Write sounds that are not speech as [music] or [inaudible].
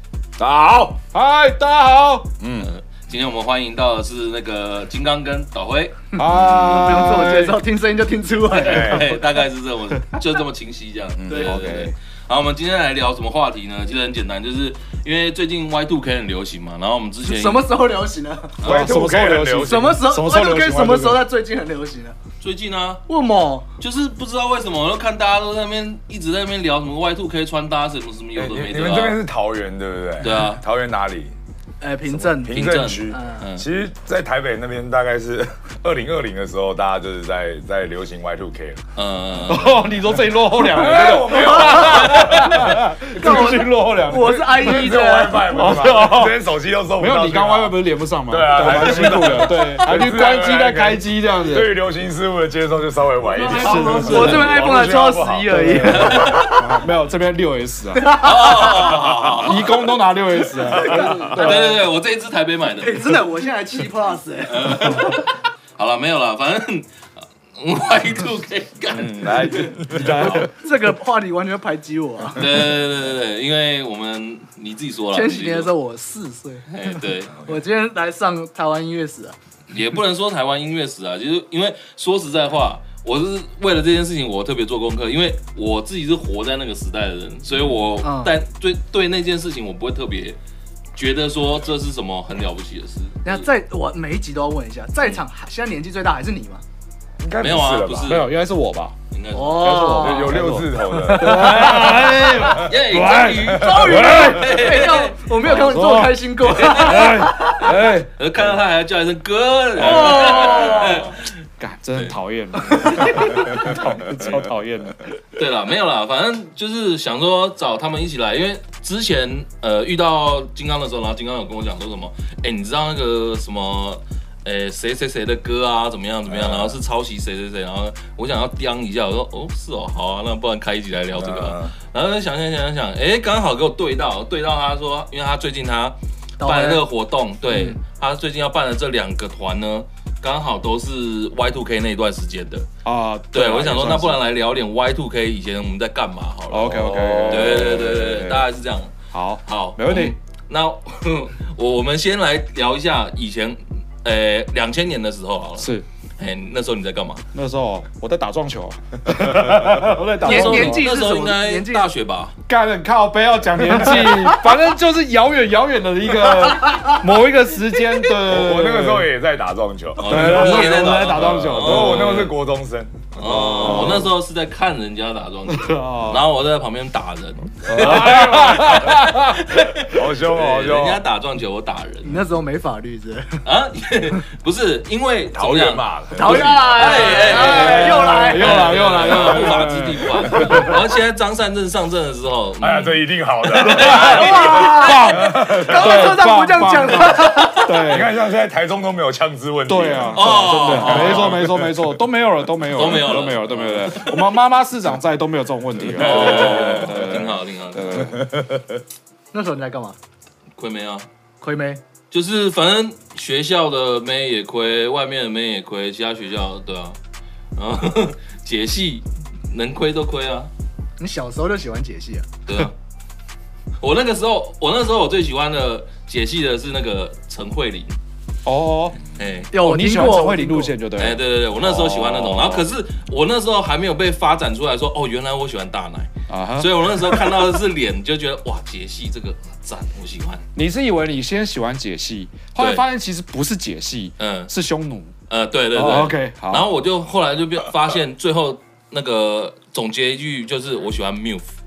大家好，嗨，大家 [laughs] 好，嗯，呃，今天我们欢迎到的是那个金刚跟导辉，不啊用自我介绍，，听声音就听出来了。哎哎，大概是这么， [laughs] 就这么清晰这样。对对对 OK 对。好，我们今天来聊什么话题呢？其实很简单，就是因为最近 Y Two K 很流行嘛，然后我们之 [laughs] 前什么时候流行呢？我也啊什么时候流哎行？什么时什候？么时候流跟行？什么时候在最近很流行呢？最近啊呢，为什么？就是不知道为什么，我就看大家都在那边一直在那边聊什么 Y Two K 穿搭什么什么有哎的你没你的们这边啊。是桃园对不对？对啊桃园哪里？哎，凭证，平镇镇区。嗯，嗯其实，在台北那边大概是 [laughs] 二零二零的时候，大家就是在在流行 Y Two K 了。 [laughs] 嗯，哦， [laughs] 你说自己落后两哎，年，我没有，这个自己落后两年。我 [laughs] 是 I 这 E [laughs] 是 WiFi 不是吗？这边手机都收不没到。有，你刚 WiFi 不是连不上吗？对啊对蛮辛苦的，对，还去关机再开机这样对子。于流行事物的接受就稍微晚一点。是是是我这边 iPhone 才抽到十一而已。啊没有，这边六 S 啊，移工都拿六 S 啊。对对对，我这一支台北买的。 [laughs] 哎真的，我现在七 Plus 哎，好了，没有了，反正嗯 Y Two K 干。嗯来，这个话题完全排挤我啊！ [laughs] 对对对对对，因为我们你自己说了，前几年的时候，候我四岁，哎，对，我今天来上台湾音乐史啊，也不能说台湾音乐史啊，就是因为说实在话，我是为了这件事情我特别做功课，因为我自己是活在那个时代的人，所以我嗯但对对那件事情我不会特别觉得说这是什么很了不起的事。然后在我每一集都要问一下，在场现在年纪最大还是你吗？ [laughs] 应该没有啊，了不吧是，没有，原来是我吧？应该是哦有有六字头的，哎，耶，终于终于，嘿哎呀我没有看过你这么开心过。哎，呃看到他还要叫一声哥，哦干，真的很讨厌，讨 [laughs] 超讨厌的。对了，没有啦，反正就是想说找他们一起来，因为之前呃遇到金刚的时候，然后金刚有跟我讲说什么，哎、你知道那个什么，哎、谁谁谁的歌啊，怎么样怎么样，嗯然后是抄袭谁谁谁，然后我想要刁一下，我说哦是哦，好啊，那不然开一集来聊这个啊、嗯然后想想想想，哎、刚好给我对到，对到他说，因为他最近他办了这个活动，对、他最近要办的这两个团呢，刚好都是 Y Two K 那一段时间的。啊，对，我就想说，那不然来来聊点 Y Two K 以前我们在干嘛好了。哦，OK OK，对对对对对，大概是这样。好，好，没问题嗯。那 [laughs] 我我们先来聊一下以前，呃，两千年的时候好了。是哎，那时候你在干嘛？那时候我在打撞球，我在打撞年球。年纪那是时候应该年纪大学吧？干很靠背要讲年纪，反正就是遥远遥远的一个某一个时间的。嗯我我那个时候也在打撞球，哦不对啊对对你也在我在打打撞撞球球，过我那个时候是国中生，哦，我那时候是在看人家打撞球，然哦，后我在旁边打人，好凶哦，好对凶人家哦！打撞球，我打人你那时候没法律是不是？啊？不是因为怎桃么样园嘛，讨厌，哎哎又来又来又来又来不法之地，不法之地。然后现在张善政上阵的时候，嗯哎呀，这一定好的。 [laughs] 哇！刚刚车上不这样讲的，你对看，像现在台中都没有枪支问题，对啊，哦，没错没错没错，都没有了都没有都没有了都没有了都没有了。我们妈妈市长在都没有这种问题了。对对对哦，挺好挺好。对对对那时候你在干嘛？亏没啊？亏没？就是反正学校的妹也亏，外面的妹也亏，其他学校对啊，然后解系能亏都亏啊，你小时候就喜欢解析啊？对啊。我那个时候，我那时候我最喜欢的解系的是那个陈慧琳，哦，哎、有你喜欢陈慧琳路线？就对哎、了。对对对，我那时候喜欢那种，哦然后可是我那时候还没有被发展出来说，哦，原来我喜欢大奶，啊哈所以我那时候看到的是脸，就觉得哇，解系这个赞，我喜欢，你是以为你先喜欢解析，后来对发现其实不是解析，嗯是匈奴。呃，对对对、哦，OK，好。然后我就后来就变发现，最后那个总结一句就是我喜欢 MILF，